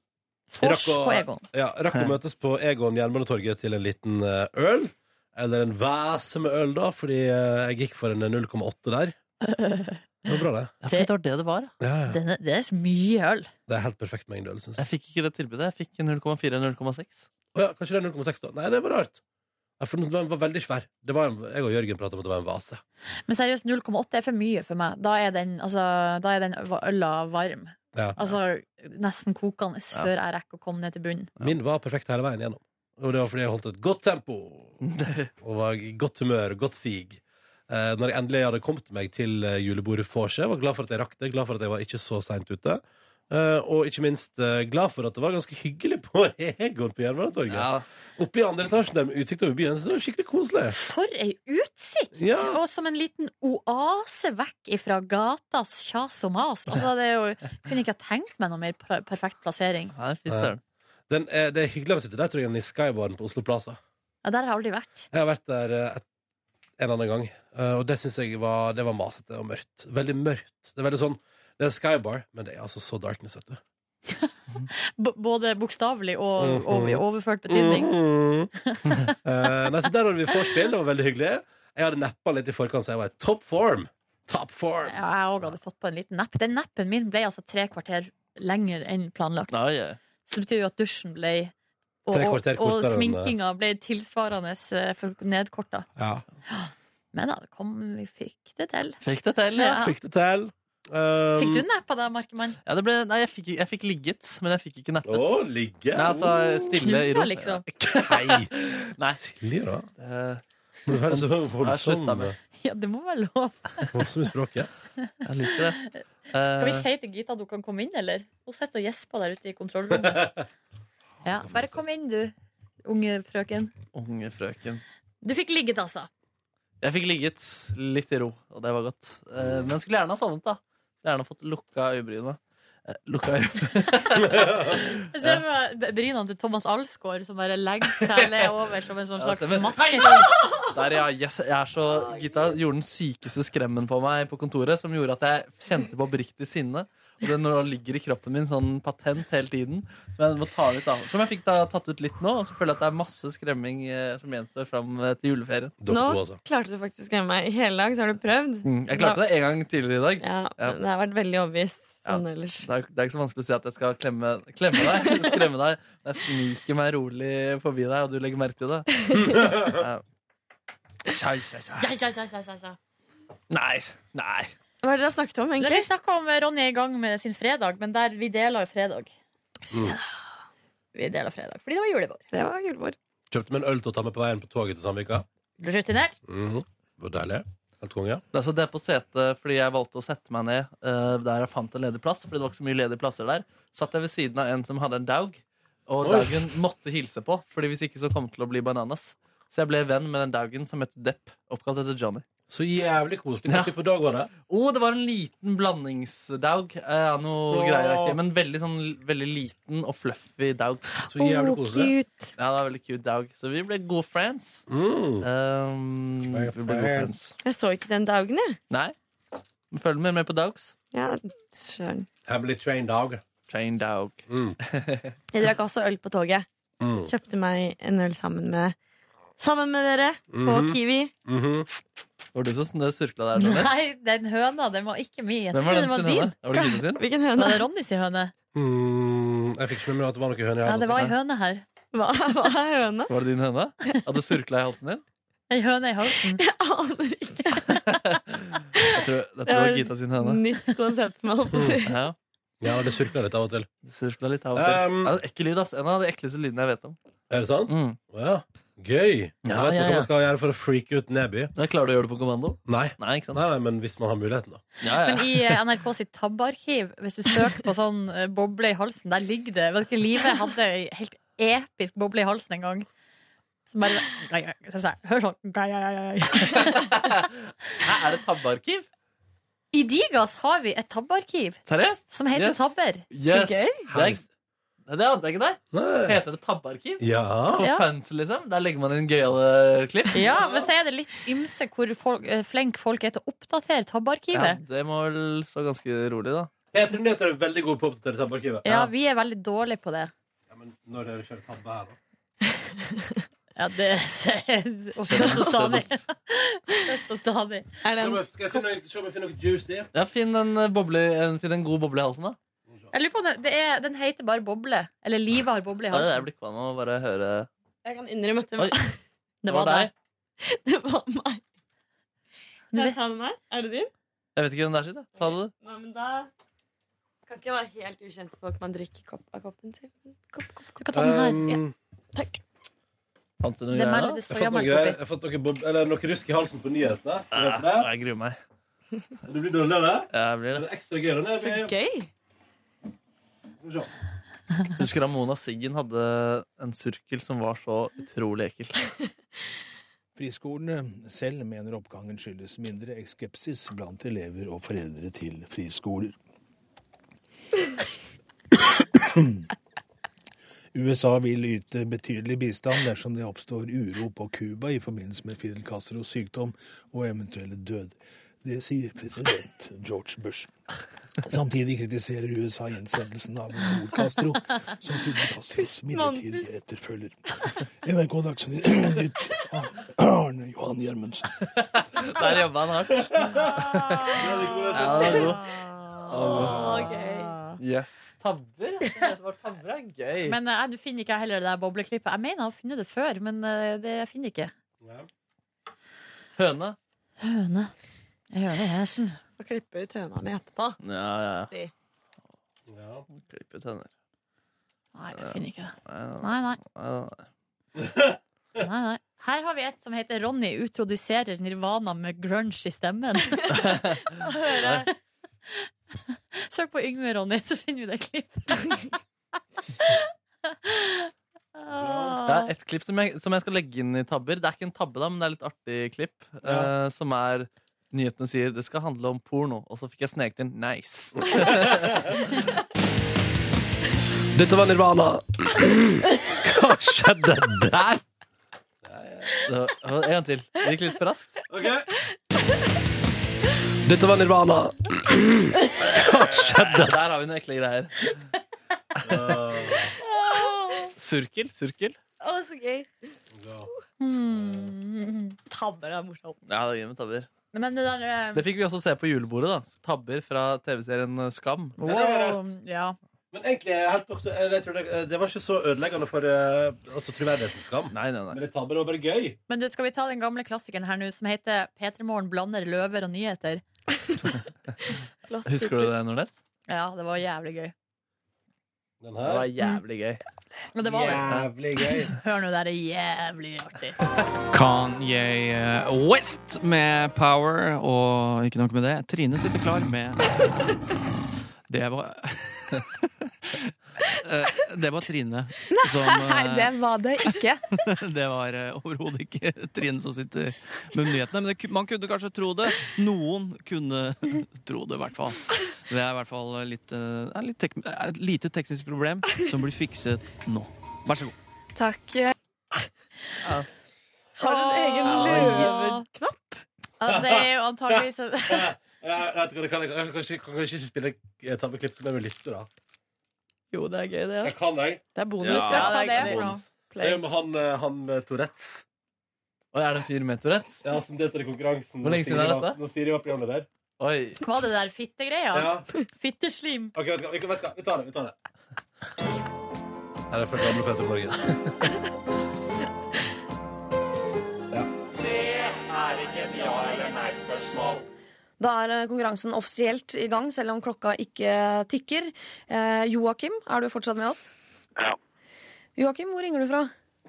Tors på Egon. Ja, rakk å møtes på Egon Jernbanetorget til en liten eh, øl. Eller en væse med øl, da, fordi eh, jeg gikk for en 0,8 der. Det var bra, det. Ja, for det var det det var. ja. Ja, ja. Det, det er mye øl. Det er helt perfekt mengde øl, syns jeg. Jeg fikk ikke det tilbudet. Jeg fikk 0,4 0,6. Å ja, kanskje det er 0,6, da. Nei, det var rart. Ja, for den var veldig svær. Det var en, jeg og Jørgen prata om at det var en vase. Men seriøst, 0,8 er for mye for meg. Da er den, altså, da er den øla varm. Ja. Altså nesten kokende før jeg rekker å komme ned til bunnen. Min var perfekt hele veien gjennom. Og det var fordi jeg holdt et godt tempo og var i godt humør, godt sig. Eh, når jeg endelig hadde kommet meg til eh, julebordet vorset, var glad for at jeg rakk det, glad for at jeg var ikke så seint ute. Eh, og ikke minst eh, glad for at det var ganske hyggelig på Egon på Jernbanetorget. Ja. Oppe i andre etasjen der med utsikt over byen. Så det var skikkelig koselig. For ei utsikt! Ja. Og som en liten oase vekk ifra gatas kjas og mas. Altså, det er jo, kunne ikke ha tenkt meg noe mer pra- perfekt plassering. Nei, fy søren. Den er, det er hyggeligere å sitte der tror jeg, enn i Skybaren på Oslo Plaza. Ja, der har jeg aldri vært. Jeg har vært der eh, et, en annen gang, eh, og det syns jeg var, det var masete og mørkt. Veldig mørkt. Det er veldig sånn det er Skybar, men det er altså så darkness, vet du. B både bokstavelig og, Mhm. og i overført betydning. Mhm. Eh, nei, så der hadde vi vorspiel, det var veldig hyggelig. Jeg hadde neppa litt i forkant, så jeg var i top form. Top form. Ja, jeg òg hadde fått på en liten nepp. Den neppen min ble altså tre kvarter lenger enn planlagt. Nei, ja. Så det betyr jo at dusjen ble og, Tre og, kvarter og kortere enn- eh, sminkinga ble tilsvarende eh, for- nedkorta. Ja. Men da, det kom, vi fikk det til. Fikk det til, ja. Ja. Fikk det til. Um, Fikk du neppa da, Markemann? ja det ble, nei, jeg fikk, jeg fikk ligget, men jeg fikk ikke neppet. Å, ligge. Nei, altså stille i Knulpa, ro. liksom? Nei. Nei. Silje, da. Eh, Må du være så voldsom, eh, slutta med. Ja, det må være lov. voldsom i språket. Jeg liker det. Skal vi Eh, si til Gita at hun kan komme inn, eller? Hun sitter og gjesper der ute i kontrollrommet. Ja, bare kom inn, du, unge frøken. Eh, Unge frøken. Du fikk ligget, altså. Jeg fikk ligget litt i ro, og det var godt. Eh, men skulle gjerne ha sovnet, da. Skulle gjerne ha fått lukka øyebrynene. Eh, lukka øyebrynene. Jeg ser for meg brynene til Thomas Alsgaard som bare legger seg ned over som en sånn Ja, slags stemmer. maske. Der, ja, yes, jeg er så, Gita gjorde den sykeste skremmen på meg på kontoret, som gjorde at jeg kjente på oppriktig sinne. Og det nå ligger i kroppen min sånn patent hele tiden. Som jeg, må ta ut av. Som jeg fikk da tatt ut litt nå, og så føler jeg at det er masse skremming eh, som gjenstår fram eh, til juleferien. Dere Nå to, altså. klarte du faktisk å skremme meg. I hele dag så har du prøvd. Jeg klarte det en gang tidligere i dag. Ja, men Det har vært veldig overbevist sånn ellers. Det er, det er ikke så vanskelig å si at jeg skal klemme, klemme deg. Skremme deg. Jeg sniker meg rolig forbi deg, og du legger merke til det. Ja. Tja, tja, tja. Ja, ja, ja, ja, ja, ja. Nei. Nei. Hva er det dere har snakket om, Eller, egentlig? Vi snakka om Ronny er i gang med sin fredag, men der vi deler jo fredag. Mm. Vi deler fredag, fordi det var julebord. Det var julebord. Kjøpte meg en øl til å ta med på veien på toget til Sandvika. Rutinert. Mhm. Det var deilig. Helt konge. Det er så det på setet fordi jeg valgte å sette meg ned eh, der jeg fant en ledig plass. Fordi det var ikke så mye ledige plasser der. Satt jeg ved siden av en som hadde en daug, og Oi. daugen måtte hilse på. Fordi hvis ikke så kom det til å bli bananas. Så jeg ble venn med den daugen som het Depp, oppkalt etter Johnny. Så jævlig koselig. Ja. Hva type dag var det? Å, det var en liten blandingsdaug. Eh, noe Åh. greier jeg ikke. Men veldig, sånn, veldig liten og fluffy daug. Så jævlig koselig. Oh, cute! Ja, det var veldig cute daug. Så vi ble gode friends. Mm. Um, vi ble gode friends. Jeg så ikke den dagen, jeg. Nei. Men Følg med mer på daugs. Ja, søren. Hemmelig train dog. Train daug. Mm. Jeg drakk også øl på toget. Mm. Kjøpte meg en øl sammen med Sammen med dere på Mhm. Kiwi. Mhm. Var du som sn- surkla der? Jonas? Nei, den høna, den var ikke min. Jeg Hvem var trodde den den var sin høne? din. Var det Gine sin? Hvilken Var høne? det Ronny sin høne? Mm. Jeg fikk ikke med meg at det var noe Ja, høne. i det havet. var ei høne her. Hva, hva er høne? Var det din høne? Hadde du surkla i halsen din? Ei høne i halsen. Jeg aner ikke. Jeg tror, jeg tror det var Gita sin Mm. høne. Nytt konsept for meg. holdt på å si. Ja, Ja, det surkla litt av og til. du surkla litt av og til. Um. Ja, det er en ekkel lyd, ass. En av de ekleste lydene jeg vet om. Er det sant? Mm. Ja. Gøy. Ja, jeg vet ja, ikke hva ja. man skal gjøre for å freake ut Neby. Men Klarer du å gjøre det på kommando? Nei. Nei, ikke sant? Nei, nei, men hvis man har muligheten, da. Ja, ja. Men i eh, NRK sitt tabbearkiv, hvis du søker på sånn eh, boble i halsen, der ligger det. Vet du ikke, Live hadde ei helt episk boble i halsen en gang. Som bare Nei, nei, sånn her. Hør sånn. Nei, nei, nei, nei. Hæ, er det tabbearkiv? I Digas har vi et tabbearkiv Seriøst? som heter Yes. Tabber. Yes. gøy. Det, er, det ante jeg ikke deg. Nei. Heter det tabbearkiv? Ja. For Ja. fans, liksom? Der legger man inn gøyale klipp. Ja, men så er det litt ymse hvor folk, eh, flink folk er til å oppdatere Ja, tabbearkivet. det må vel stå ganske rolig, da. Peter Nyheter er veldig god på å oppdatere tabbearkivet. Ja, vi er veldig dårlige på det. Ja, men når dere kjører tabbe her, da? Ja, det er støtt og stadig. Støtt og stadig. Er det Se om en jeg- Skal jeg finne, se om jeg finner noe juicy? Ja, Finn en, eh, boble, en, finn en god boble i halsen, da. Jeg lurer på om det, det er, Den heter bare Boble. Eller Livet har boble i Ja, det er halsen. blitt med å bare høre Jeg kan innrømme at det var, Oi. Det var det deg. det var meg. Kan Du jeg vet- ta den her? Er det din? Jeg vet ikke hvem det er sitt. jeg. Ta det, du. Nei, men da kan ikke være helt ukjente folk man drikker kopp av koppen til. Kopp, kopp, Du kan ta den her. Um, Takk. Fant du noe Det er greier mer da? det Jeg Ehm, fant noen soyamelk greier. oppi. Jeg fant noe, bob eller noe rusk i halsen på Ah, nyhetene. Skal vi åpne? Ja, Jeg gruer meg. Det blir dårlig av det. Ja, jeg blir Det det. er ekstra gøy. Det Så gøy. er Skal vi se. Husker Ramona Siggen hadde en surkel som var så utrolig ekkel. Friskolene selv mener oppgangen skyldes mindre skepsis blant elever og foreldre til friskoler. USA vil yte betydelig bistand dersom det oppstår uro på Cuba i forbindelse med Fidel Castros sykdom og eventuelle død. Det sier president George Bush. Samtidig kritiserer USA innsettelsen av Raúl Castro som Fidel Castros midlertidige etterfølger. NRK Dagsnytt Arne Johan Gjermundsen. Der jobba han hardt. Ja, Ah. det var god. Åh, gøy. Yes. Tabber? Det var tabber er gøy. Men eh, jeg finner ikke jeg heller det der bobleklippet. Jeg mener jeg har funnet det før, men eh, det jeg finner ikke. Høne? Høne. Jeg hører det, Hesen. Får klippe ut høna mi etterpå. Ja, ja. Si. Ja. Klipp ut høner. Nei, jeg finner ikke det. Nei, Nei, nei, nei. nei, nei. nei, nei. Her har vi et som heter Ronny utroduserer Nirvana med grunge i stemmen. Hører jeg. Søk på Yngve Ronny, så finner vi det klippet. Det Ah. er et klipp som jeg, som jeg skal legge inn i tabber. Det er ikke en tabbe, da, men det er litt artig klipp. eh, som er Nyhetene sier det skal handle om porno, og så fikk jeg sneket inn 'nice'. Dette var Nirvana. Hva skjedde der? Så, En gang til. Det gikk litt for raskt. Dette var Nirvana. Der har vi noen ekle greier. Surkel? Surkel? Å, så gøy. Hmm. Tabber er morsomt. Ja, det er gøy med tabber. Men det der eh, Det fikk vi også se på julebordet. da Tabber fra TV-serien eh, Skam. wow, ja. Men egentlig, jeg er helt også, eller jeg tror det, eh, det var ikke så ødeleggende for eh, altså, troverdighetens skam. Nei, nei, nei. Men det tabber var bare gøy. Men du, skal vi ta den gamle klassikeren her nå som heter P3morgen blander løver og nyheter? Husker du det, Nordnes? Ja, det var jævlig gøy. Den Det her. var jævlig gøy. Men det var det. Jævlig gøy. Hør nå, det her er jævlig artig. Kanye eh, West med Power, og ikke nok med det, Trine sitter klar med Det var Eh, Det var Trine som Nei, det var det ikke. Det var eh, overhodet ikke Trine som sitter med nyhetene. Men det, ku- man kunne kanskje tro det. Noen kunne tro det, i hvert fall. Det er i hvert fall litt, eh, er litt tek er et lite teknisk problem som blir fikset nå. Vær så god. Takk. Har du en egen løveknapp? Ja, det er jo antageligvis Ja, vet du hva, det kan, jeg kan, kanskje- kan, kanskje ikke spille eh, tabbeklipp som jeg vil lytte, da. Jo, det er gøy, det. Jeg kan, jeg. Det er bonus. Ja, Spørs hva det er gøy. for noe. Det er Play. jo med han, eh, han eh, Tourettes. Oi, er det en fyr med Tourettes? Ja, som deltar i konkurransen. Hvor lenge når siden er Siri var- dette? Når Siri var programleder. Oi. Var det der fittegreia? Ja. Fitteslim. Ok, vet du hva, vet du hva, vi tar det, vi tar det. Her er første gamle Petter Morgen. Da er eh, konkurransen offisielt i gang, selv om klokka ikke tikker. Eh, Joakim, er du fortsatt med oss? Ja. Joakim, hvor ringer du fra?